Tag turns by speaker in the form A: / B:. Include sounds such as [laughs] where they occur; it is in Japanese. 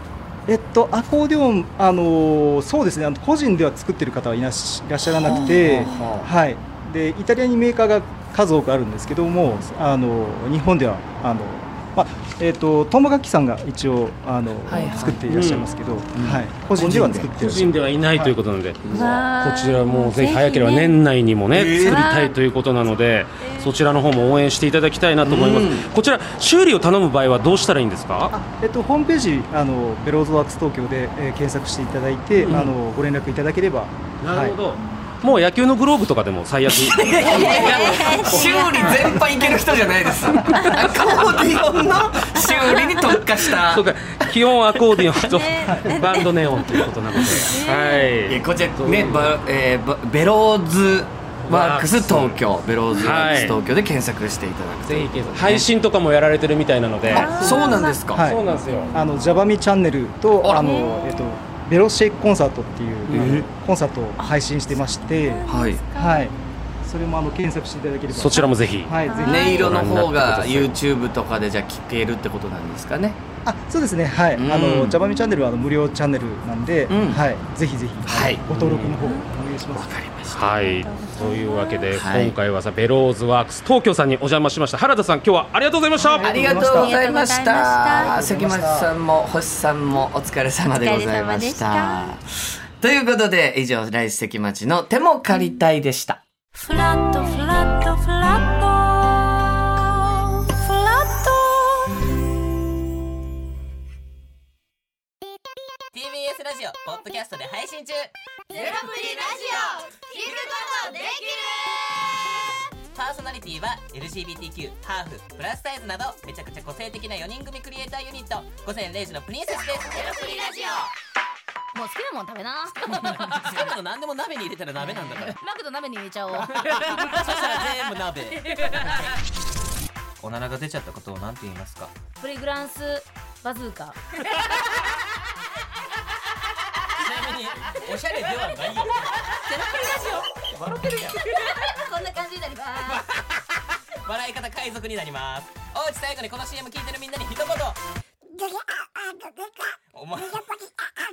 A: えっとアコーディオンあのそうですねあの個人では作ってる方はいらっしいらっしゃらなくて、
B: はあはあ
A: はいでイタリアにメーカーが数多くあるんですけどもあの日本ではあのまあえっとトンボ楽器さんが一応あの、
B: はいはい
A: 作っていらっしゃいますけど、はい個人では作って
C: 個
A: らっしゃ
C: 人
A: る
C: ではいないということなので、こ
D: わー
C: ちらもぜひ早ければ
D: ぜひね
C: 年内にもね、
B: えー
C: 作りたいということなので、
D: えー
C: そちらの方も応援していただきたいなと思います、
B: うん
C: こちら修理を頼む場合はどうしたらいいんですか
A: あえっとホームページあのベローズワークス東京で、えー検索していただいて、
C: うん
A: あのご連絡いただければはい、
C: ど、もう野球のグローブとかでも
B: [laughs]
C: 最悪
B: 修理全般いける人じゃないですアコーディオンの修理に特化した [laughs]
C: そうか気温アコーディオンと、
D: ね
C: バンドネオンということなので、はい
B: いやこちらねバ、えーバベローズワークス東京ベローズワークス東京で検索していただくと
C: ぜひ配信とかもやられてるみたいなので、
B: あそうなんですか、
A: はい
C: そうなんですよ。
A: あのジャバミチャンネルと
B: あら
A: あの、えっと、ベロシェイクコンサートってい
B: え
A: うコンサートを配信してまして、
B: はい
A: はい、それもあの検索していただければ
C: そちらもぜひ、
A: はい、ぜひ、
B: 音色の方が
C: ご覧に
B: YouTube とかでじゃあ聞けるってことなんですかね
A: あそうですね、はい、
B: うん
A: あのジャバミチャンネルはあの無料チャンネルなんで、
B: うん
A: はい、ぜひぜひ、
B: はい
A: ご登録の方お願いします。
B: わかりました
C: はい、というわけで、
B: はい
C: 今回はさベローズワークス東京さんにお邪魔しました原田さん今日はありがとうございました、
A: はい
B: ありがとうございまし
D: あ
B: た。
A: りがとう
B: 関
A: ございました
B: 町さんも星さんもお疲れ様でございました。ということで以上来世関町の手も借りたいでした。
D: フラットフラットフラットフラット
E: TBS ラジオポッドキャストで配信中ゼロプリラジオ聞くことできるパーソナリティは LGBTQ ハーフプラスサイズなどめちゃくちゃ個性的な4人組クリエイターユニット午前0時のプリンセスですゼロプリラジオ
F: もう好きなもん食べな。
G: [laughs]
E: 好きなの何でも鍋に入れたら鍋なんだ [laughs] から
F: マクド鍋に入れ
G: [laughs]
F: ちゃおう。
E: そしたら全部 [laughs] 鍋おならが出ちゃったことを何て言いますか
F: プリグランスバズーカ。
E: ちなみにおしゃれではないよゼロプリラジオ笑ってるやん
F: こんな感じになります。
E: 笑い方海賊になりますおうち最後にこの CM 聞いてるみんなに一言お前